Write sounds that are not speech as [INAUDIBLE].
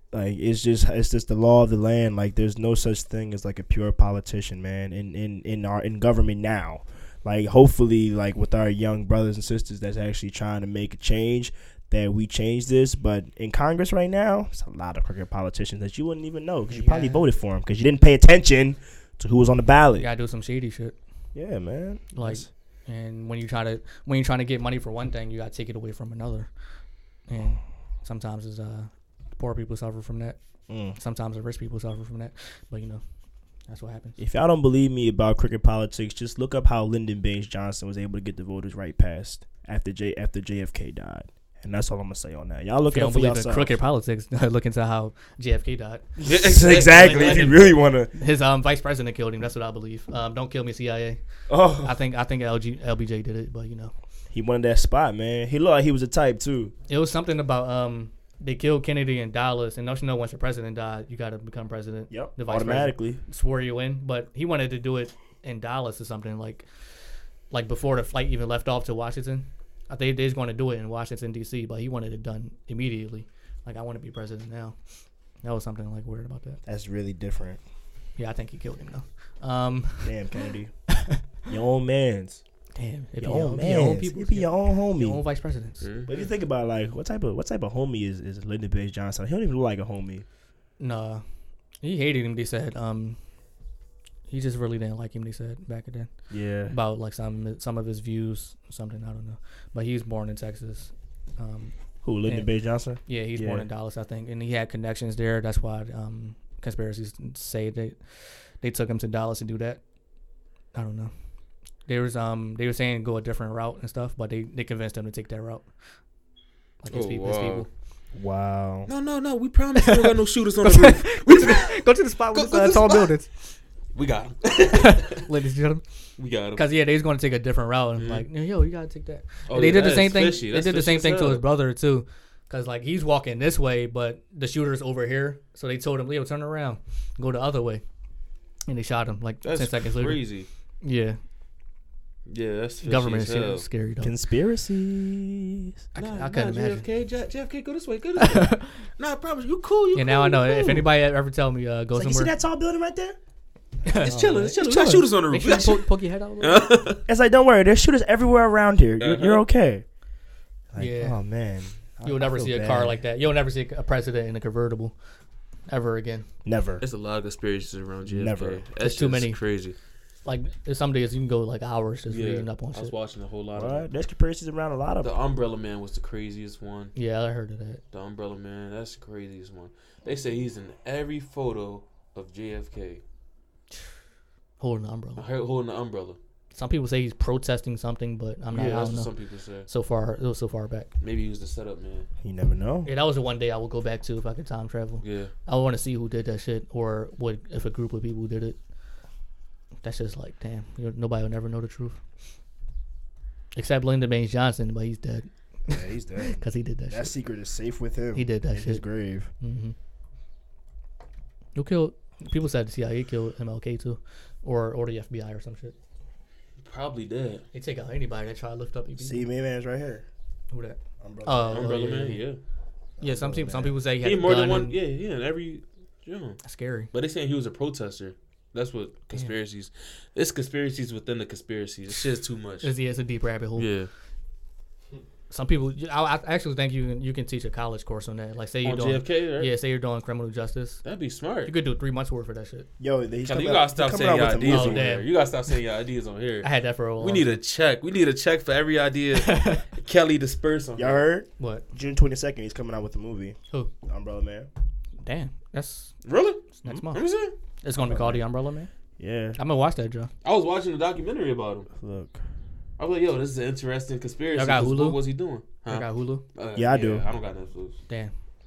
like it's just it's just the law of the land. Like there's no such thing as like a pure politician, man. In in in our in government now, like hopefully, like with our young brothers and sisters that's actually trying to make a change, that we change this. But in Congress right now, it's a lot of crooked politicians that you wouldn't even know because you probably Yeah. voted for them because you didn't pay attention to who was on the ballot. you gotta do some shady shit. Yeah, man. Like, That's- and when you try to when you're trying to get money for one thing, you gotta take it away from another. And sometimes it's uh, poor people suffer from that. Mm. Sometimes the rich people suffer from that. But you know, that's what happens. If y'all don't believe me about cricket politics, just look up how Lyndon Baines Johnson was able to get the voters right past after J after JFK died, and that's all I'm gonna say on that. Y'all look If you it up don't for believe in yourselves. crooked politics, [LAUGHS] look into how JFK died. [LAUGHS] exactly. If you really wanna, His um, vice president killed him. That's what I believe. Um, don't kill me, CIA. oh, I think I think LG, LBJ did it, but you know, he wanted that spot, man. He looked like he was a type too. it was something about um, they killed Kennedy in Dallas, and don't you know once the president died, you got to become president. the vice president automatically. swore you in, but he wanted to do it in Dallas or something like, like before the flight even left off to Washington. I think they was going to do it in Washington D.C., but he wanted it done immediately. Like I want to be president now. That was something like weird about that. That's really different. Yeah, I think he killed him though. Um, Damn, [LAUGHS] Kennedy, your own man's, damn, it be your own it be your own man's, people, you be your own homie. your own vice presidents. Hmm? but if you think about it, like what type of what type of homie is is Lyndon Baines Johnson? He don't even look like a homie. Nah, he hated him. They said um, he just really didn't like him. They said back then Yeah, about like some some of his views, or something I don't know. But he was born in Texas. Um, who Lyndon Yeah. Baines Johnson? yeah, he's born Yeah. in Dallas, I think, and he had connections there. That's why um, conspiracies say they they took him to Dallas to do that. I don't know. They was um they were saying go a different route and stuff, but they, they convinced him to take that route. Like his Oh, people, his wow. people. Wow. No, no, no. We promise we don't [LAUGHS] got no shooters on the roof. [LAUGHS] Go to the spot with Go- the, go to uh, the tall spot. buildings. We got him. ladies and gentlemen. We got him. Because yeah, they was going to take a different route. And like, yo, you gotta take that. Mm-hmm. Oh, And they yeah, did the that same is thing. fishy. They That's did the fishy same as thing to hell. his brother too, because like he's walking this way, but the shooter's over here. So they told him, Leo, turn around, go the other way, and they shot him like That's ten seconds later. crazy. Yeah, Yeah, that's fishy government government is as hell. shit is scary though. Conspiracies. I, Nah, I couldn't nah, imagine. JFK, J- JFK, go this way, go this way. [LAUGHS] nah, I promise you cool. You And now I cool, know you if cool. anybody ever tell me uh, go Like, you see somewhere, that tall building right there? it's chilling, it's chilling. It's We got chilling. shooters on the Oh, make roof. sure you poke, poke your head out. [LAUGHS] A little bit. It's like, don't worry, there's shooters everywhere around here. You're, you're Uh-huh. okay. Like, Yeah. Oh man. I- You'll I never feel see a bad. car like that. You'll never see a president in a convertible, ever again. Never. There's a lot of conspiracies around JFK. Never. That's There's too just many. Crazy. Like there's some days you can go like hours just Yeah, reading up on I was shit. watching a whole lot of. What? There's conspiracies around a lot of. The Umbrella Man was the craziest one. Yeah, I heard of that. The Umbrella Man, that's the craziest one. They say he's in every photo of JFK. Holding the I umbrella. heard holding the umbrella. Some people say he's protesting something, but I'm not. Yeah, I that's what don't know. some people say. So far, it was so far back. Maybe he was the setup man. You never know. Yeah, that was the one day I would go back to if I could time travel. Yeah. I want to see who did that shit or what if a group of people did it. That's just like, damn, you know, nobody will never know the truth. Except Lyndon Baines Johnson, but he's dead Yeah, he's dead. [LAUGHS] because he did that That shit. secret is safe with him. He did that in his shit. grave. Mm-hmm. Who killed? People said the CIA killed MLK too, or or the FBI or some shit. Probably dead. They take out anybody that try to lift up. EB. See, my man's right here. who that? Umbrella. Oh, oh, Umbrella yeah, Man, yeah. yeah. Yeah, some people, some people say he He had more more than one yeah, yeah, in every yeah. Scary. But they saying he was a protester. That's what conspiracies. It's conspiracies within the conspiracies. It's just too much. It's, yeah, it's a deep rabbit hole. yeah. Some people, I, I actually think you can, you can teach a college course on that. Like, say you're On doing, JFK, right? yeah, say you're doing criminal justice, That'd be smart. you could do three months worth of that shit. Yo, Kelly, he's coming you out- gotta he's stop coming saying out your with a ideas Oh, on movie. damn. here. You gotta stop saying your ideas on here. I [LAUGHS] had that for a while. We need a check. We need a check for every [LAUGHS] idea Kelly dispersed on. Y'all here. heard? what? June 22nd, he's coming out with a movie. Who? The Umbrella Man. Damn, that's Really? next Let month. me see. It's gonna be called The Umbrella Man. Yeah. I'm gonna watch that, Joe. I was watching a documentary about him. Look. I was like, yo, this is an interesting conspiracy. Y'all got 'cause Hulu? What was he doing? I got Hulu. Uh, Yeah, I do. I don't got Netflix. Damn.